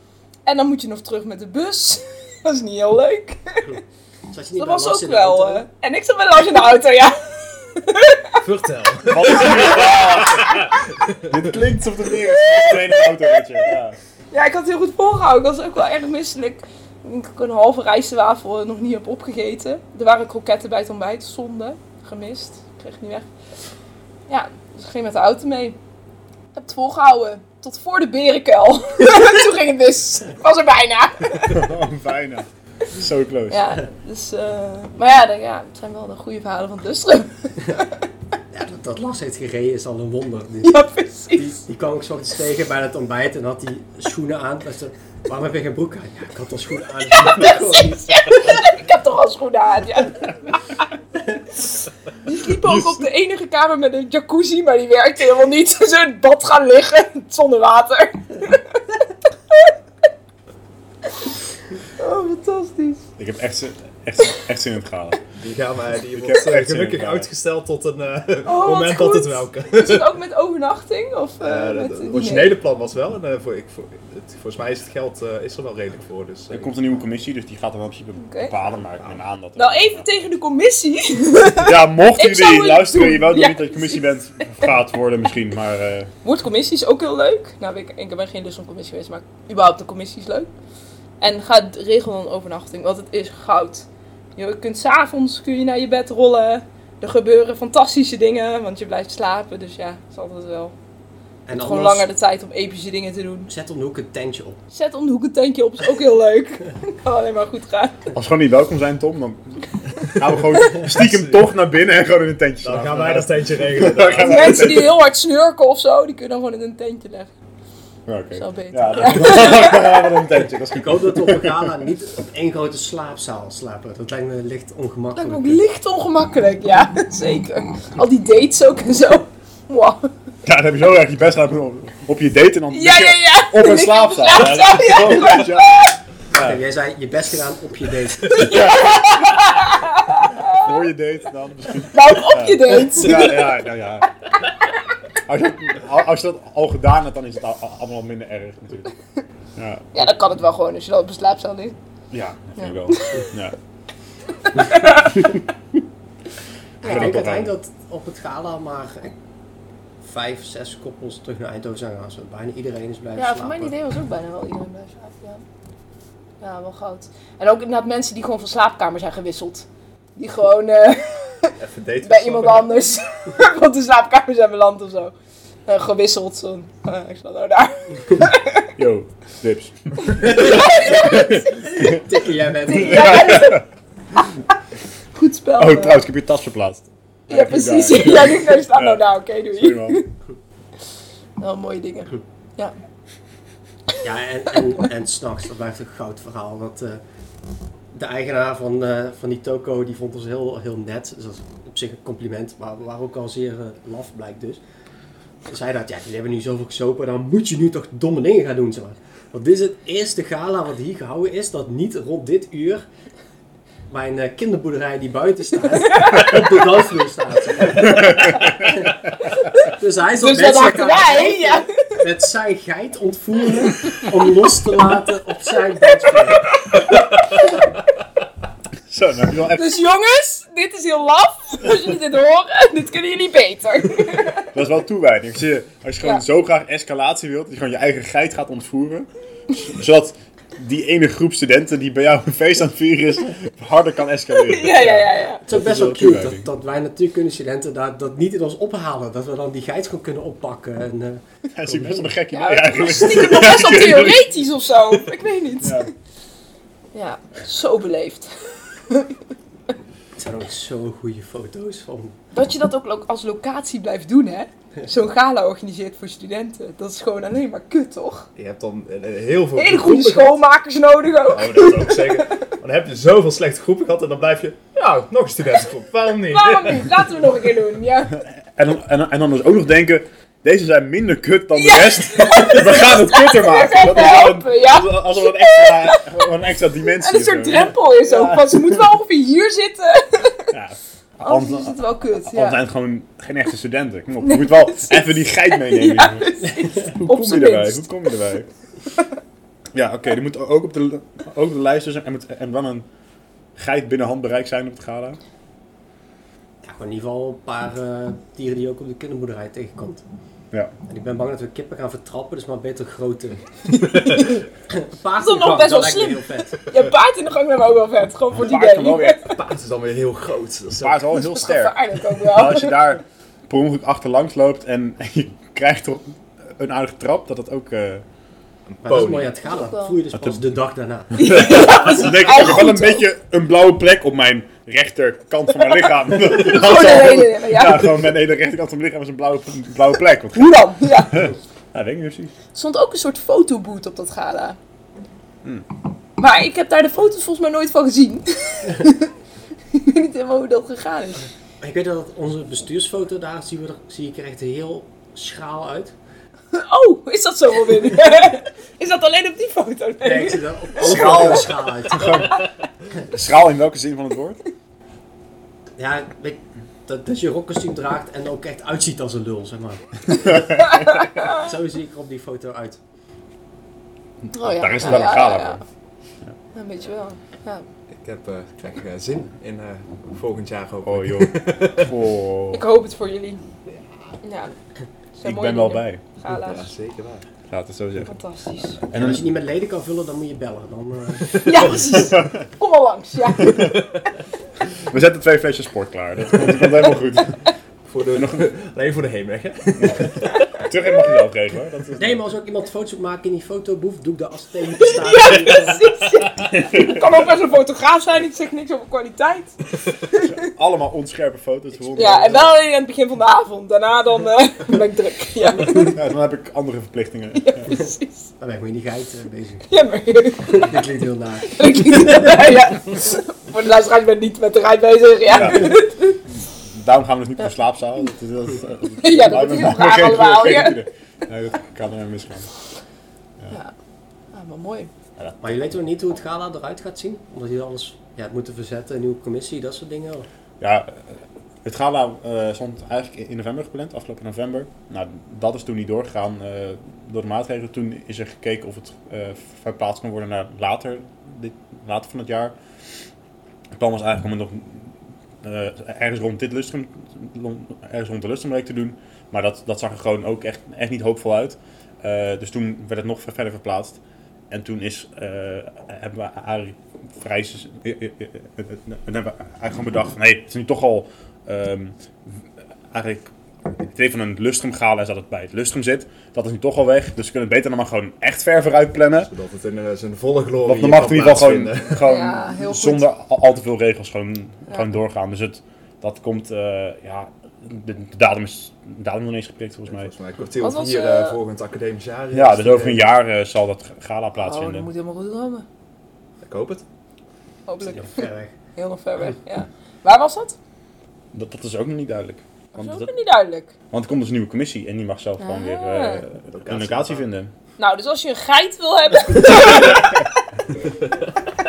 En dan moet je nog terug met de bus. Dat is niet heel leuk. Zat je niet Dat bij was Lars ook in de auto? wel. eh, en ik zat met Lars in de auto, ja. Vertel. Wat is dit? Dit klinkt alsof het meer is een tweede autootje. Ja. Ja, ik had het heel goed volgehouden. Ik was ook wel erg misselijk. Ik denk dat ik een halve rijstwafel nog niet heb opgegeten. Er waren kroketten bij het ontbijt. Zonde. Gemist. Ik kreeg het niet weg. Ja, dus ik ging met de auto mee. Ik heb het volgehouden. Tot voor de berenkuil. Toen ging het mis. Ik was er bijna. Oh, bijna. So close. Ja, dus... eh, maar ja, dan- ja, het zijn wel de goede verhalen van Dustrum. Ja, dat, dat Lars heeft gereden is al een wonder. Die, ja, die, precies. die kwam ik 's ochtends tegen bij het ontbijt en had die schoenen aan. Toen zei ze, waarom heb je geen broek aan? Ja, ik had al schoenen aan. Precies, ja. Ik heb toch al schoenen aan, ja. Die sliepen ook op de enige kamer met een jacuzzi, maar die werkte helemaal niet. Ze zijn in het bad gaan liggen, zonder water. Oh, fantastisch. Ik heb echt zin, echt, echt zin in het gala. Die gaan wij, die Ik wordt heb eh, echt zin gelukkig in, ja. uitgesteld tot een eh, Oh, wat moment dat goed. Eh, het wel kan. Is dat ook met overnachting? Of, eh, Eh, met het diner? originele plan was wel, en eh, voor, ik, voor, het, volgens mij is het geld eh, is er wel redelijk voor. Dus, eh, Er komt een nieuwe commissie, dus die gaat dan wel in principe Oké. bepalen, maar ik neem aan dat... Nou, even tegen de commissie. Ja, mocht Ik zou jullie het luisteren, doen. je wel Ja, niet dat je commissie bent, gaat worden misschien, maar... eh, Wordt commissies ook heel leuk? Nou, ik, ik ben geen lust om commissie geweest, maar überhaupt de commissie is leuk. En ga regel een overnachting, want het is goud. Je kunt s'avonds kun je naar je bed rollen. Er gebeuren fantastische dingen, want je blijft slapen. Dus ja, het is altijd wel. En Gewoon anders- langer de tijd om epische dingen te doen. Zet om de hoek een tentje op. Zet om de hoek een tentje op, is ook heel leuk. kan alleen maar goed gaan. Als we gewoon niet welkom zijn, Tom, dan gaan we gewoon stiekem toch naar binnen en gewoon in een tentje dan slapen. gaan wij dat steentje regelen. Dan gaan Die wij- mensen die heel hard snurken of zo, die kunnen gewoon in een tentje leggen. Ja, Dat oké. is wel beter. Ja, dan dan gaan we in een tentje, dat is Ik goed. hoop dat we op een gala niet op één grote slaapzaal slapen. Dat lijkt me licht Dat lijkt ongemakkelijk. me ook licht ongemakkelijk, ja, zeker. Al die dates ook en zo. Wow. Ja, dan heb je zo erg je best aan doen op- op je date en dan Ja, ja, ja. op een Lig je op de slaapzaal. Ja, dat is gewoon goed, ja. Kijk, Jij zei je best gedaan op je date. Voor je date dan misschien. Nou, op je date. Ja, ja, ja. ja. Als, je, als je dat al gedaan hebt, dan is het al- al- allemaal minder erg natuurlijk. Ja, Ja, dan kan het wel gewoon als je dat op een slaapzaal ligt. ja dat vind ik Ja. wel. Ja. ik denk uiteindelijk dat op het gala maar vijf, zes koppels terug naar Eindhoven zijn gegaan. zodat Bijna iedereen is blijven slapen. was ook bijna wel iedereen bij slapen, ja. Ja, wel goud. En ook inderdaad mensen die gewoon van slaapkamer zijn gewisseld. Die gewoon eh, Even daten. bij iemand anders van de slaapkamer zijn beland of zo. Eh, gewisseld. Zo. eh, ik zat nou daar. Yo, dips. Tikkie jij bent. Goed spel. Oh, eh. trouwens, ik heb je tas verplaatst. Ja, precies. Ja, ik denk, sta nou Ja. daar. Oké, Sorry doei. man. Wel mooie dingen. Ja. Ja, en, en, en s'nachts, dat blijft een goud verhaal. Dat, eh, de eigenaar van, eh, van die toko die vond ons heel, heel net. Dus dat is op zich een compliment, maar we waren ook al zeer eh, laf, blijkt dus. Ze zei dat, ja, jullie hebben nu zoveel gesopen, dan moet je nu toch domme dingen gaan doen, zeg maar. Want dit is het eerste gala wat hier gehouden is, dat niet rond dit uur mijn eh, kinderboerderij die buiten staat, op de dansvloer staat. zeg maar. dus hij zat Dus met dat zijn dachten wij. Ja. met zijn geit ontvoeren om los te laten op zijn bedje. Zo, nou heb je wel echt... Dus jongens, dit is heel laf. Als jullie dit horen, dit kunnen jullie beter. Dat is wel toewijding. Als je, als je gewoon Ja. zo graag escalatie wilt, dat je gewoon je eigen geit gaat ontvoeren. z- Zodat die ene groep studenten die bij jou een feest aan het vieren is, harder kan escaleren. Ja, ja, ja. ja. Het is ook best wel wel cute dat, toewijding. dat wij natuurkundestudenten daar, dat niet in ons ophalen. Dat we dan die geit gewoon kunnen oppakken. En, eh, Dat is hier best wel een gekje mee Ja, dat was eigenlijk. stiekem nog best wel theoretisch of zo. Ik weet niet. Ja. Ja, Ja, zo beleefd. Het zijn ook zo goede foto's van. Dat je dat ook lo- als locatie blijft doen, hè? Zo'n gala organiseert voor studenten. Dat is gewoon alleen maar kut, toch? Je hebt dan eh, heel veel... Hele goede groepen gehad. schoonmakers nodig ook. Nou, dat zou ik zeggen. Dan heb je zoveel slechte groepen gehad en dan blijf je... Ja, nog een studentengroep. Waarom niet? Waarom niet? Laten we nog een keer doen. Ja. En dan, en, dan- en dan dus ook nog denken, deze zijn minder kut dan de rest. We gaan het kutter maken. Dat is wel een, Helpen, ja. dat is alsof een extra, gewoon een extra dimensie. En een of soort zo. drempel is ook. Want ze moeten wel ongeveer hier zitten. Ja. Anders Anders- is het wel kut. Al zijn Oh, Ja. het gewoon geen echte studenten. Kom op, je moet wel even die geit meenemen. Ja, jongen. precies. Hoe op kom je z'n erbij? minst. Hoe kom je erbij? Ja, oké, die moet ook op de, ook op de lijst zijn. En moet en dan een geit binnen handbereik zijn op het gala. Ja, gewoon in ieder geval een paar eh, dieren die je ook op de kinderboerderij tegenkomt. Ja. En ik ben bang dat we kippen gaan vertrappen, dus maar beter grote. Dat is nog best wel slim. Ja, paard in de gang dan ook wel vet. Gewoon voor die Paard kan wel idee. weer. Paard is dan weer heel groot. Dat is Paard is wel heel sterk. Eigenlijk ook Maar wel. als je daar per ongeluk achterlangs loopt en, en je krijgt toch een aardige trap, dat dat ook... eh Maar dat is Pony. mooi aan het Dat is ook gala. wel- Voel je dus Dat pas de- de dag daarna. dan denk ik, Al ik heb wel een goed, beetje een blauwe plek op mijn rechterkant van mijn lichaam. Gewoon de ja, hele. Ja. gewoon mijn hele rechterkant van mijn lichaam is een blauwe, blauwe plek. Want, Hoe dan? Ja. ja, weet ik niet precies. Er stond ook een soort fotoboot op dat gala. Maar ik heb daar de foto's volgens mij nooit van gezien. ik weet niet helemaal hoe dat gegaan is. Ik weet dat onze bestuursfoto daar, zien we er, zie ik er echt heel schaal uit. Oh, is dat zo, Robin? is dat alleen op die foto? Nee. Nee, ik zie er op alle foto's heel schaal uit. Schraal in welke zin van het woord? Ja, weet, dat, dat je een rockkostuum draagt en er ook echt uitziet als een lul, zeg maar. Zo zie ik er op die foto uit. Oh ja, Daar is ja, het wel ja, een gala ja, ja. voor. Ja, Een beetje wel. Ja. Ik heb eh, ik krijg eh, zin in eh, volgend jaar ook. Oh joh. Oh, Ik hoop het voor jullie. Ja. Het zijn ik mooie ben wel dingen. bij. Ja, Gala's. zeker waar. Laat het zo zeggen. Fantastisch. En En als je dan, niet met leden kan vullen, dan moet je bellen. Dan, eh, Ja, precies. Kom al langs. Ja. we zetten twee flesjes sport klaar. Dat komt, dat komt helemaal goed. Voor de, alleen voor de heenweg, hè? Terug en mag je zelf regelen hoor. Dat is- Nee, maar als ook iemand foto's wil maken in die fotoboef, doe ik dat als tegen staan. Ik kan ook best een fotograaf zijn. Ik zeg niks over kwaliteit. Allemaal onscherpe foto's. Rond. Ja, en wel in het begin van de avond. Daarna dan eh, ben ik druk. Ja, Ja, dan heb ik andere verplichtingen. ja precies. Dan ben ik met die geit eh, bezig. Ja, maar... Dit klinkt heel naar. ja. Voor de luisteraar, ik ben niet met de rij bezig. Ja, Ja. Daarom gaan we dus niet voor slaapzaal. Dat is, dat is, dat is- Ja, dat is heel lijkt me raar geen- allemaal, geen ja. idee. Nee, dat kan er misgaan. ah, maar mooi. Maar je weet nog niet hoe het gala eruit gaat zien? Omdat je alles ja, het moeten verzetten, een nieuwe commissie, dat soort dingen. Ja, eh, het gala eh, stond eigenlijk in- in november gepland, afgelopen november. Nou, dat is toen niet doorgegaan eh, door de maatregelen. Toen is er gekeken of het eh, verplaatst kan worden naar later, dit, later van het jaar. Het plan was eigenlijk om het nog eh, ergens rond dit lustrum, ergens rond de lustrumweek te doen. Maar dat, dat zag er gewoon ook echt, echt niet hoopvol uit. Eh, dus toen werd het nog verder verplaatst. En toen is, eh, hebben we eigenlijk vrij... s- eh, eh, eh, eh, eh, hebben we eigenlijk gewoon bedacht van... Hey, het is nu toch al... ehm, eigenlijk... Het idee van een lustrum gala is dat het bij het lustrum zit. Dat is nu toch al weg. Dus we kunnen het beter dan maar gewoon echt ver vooruit plannen. Zodat het in eh, zijn volle glorie Want dan hier mag het in kan ieder geval gewoon, plaatsvinden. gewoon Ja, heel goed. zonder al, al te veel regels gewoon, gewoon Ja. doorgaan. Dus het, dat komt, eh, ja, de, de datum is de datum is nog niet eens geprikt volgens mij. Volgens mij kwartier Wat of was, hier eh, eh, volgend academisch jaar. eh, Ja, is dus die, over een eh, jaar eh, zal dat gala Oh, dat plaatsvinden. moet helemaal goed komen. Ik hoop het. Hopelijk. Ver weg. Heel nog ver weg, ja. Waar was dat? Dat, dat is ook nog niet duidelijk. Want, Dat is dat- ook niet duidelijk. want er komt dus een nieuwe commissie en die mag zelf gewoon Ah. weer eh, een locatie vinden. Nou, dus als je een geit wil hebben...